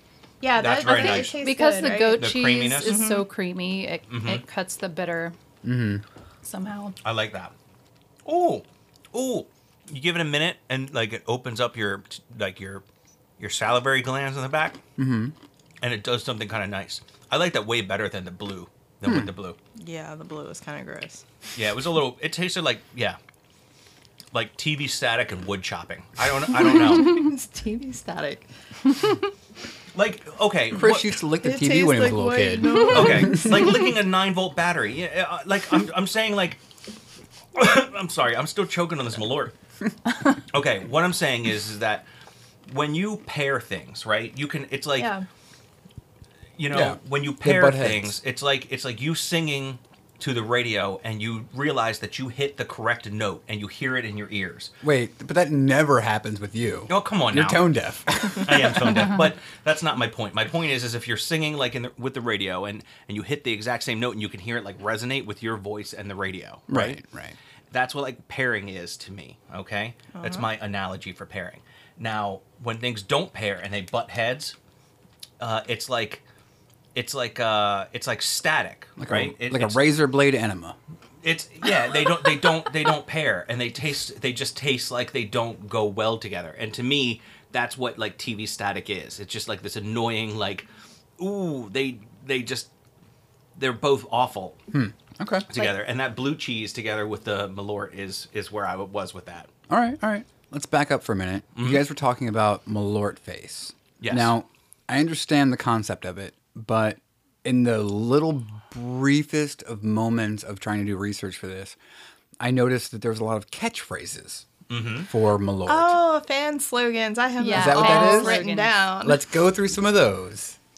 Yeah, That's that, very I think nice. it tastes because good, the right? Mm-hmm. goat The cheese creaminess. is so creamy, it, it cuts the bitter somehow. I like that. Oh, oh! You give it a minute, and like it opens up your like your your salivary glands in the back, mm-hmm. and it does something kind of nice. I like that way better than the blue Hmm. than with the blue. Yeah, the blue is kind of gross. Yeah, it was a little. It tasted like yeah, like TV static and wood chopping. I don't I don't know. it's TV static. like okay, Chris what- used to lick the It TV tastes when he was like a little white kid. noise. okay, like licking a nine volt uh, battery. Yeah, uh, like I'm I'm saying like. I'm sorry. I'm still choking on this Malort. Okay, what I'm saying is, is that when you pair things, right? You can. It's like yeah. you know Yeah. when you They pair butt heads. things, it's like it's like you singing to the radio and you realize that you hit the correct note and you hear it in your ears. Wait, but that never happens with you. Oh, come on You're now. tone deaf. I am tone deaf, but that's not my point. My point is, is if you're singing like in the, with the radio and and you hit the exact same note and you can hear it like resonate with your voice and the radio, right, right. That's what like pairing is to me. Okay, that's my analogy for pairing. Now, when things don't pair and they butt heads, uh, it's like it's like uh, it's like static, Like right? a, It- like a it's- razor blade enema. it's yeah they don't they don't they don't pair and they taste they just taste like they don't go well together and to me that's what like tv static is it's just like this annoying like ooh they they just they're both awful Okay. together and that blue cheese together with the malort is is where i was with that All right, all right. Let's back up for a minute. You guys were talking about Malort face. Mm-hmm. Yes. Now, I understand the concept of it, but in the little briefest of moments of trying to do research for this, I noticed that there was a lot of catchphrases Mm-hmm. for Malort. Oh, fan slogans. I have Yeah, yeah, Is that what that is? written slogans. down. Let's go through some of those.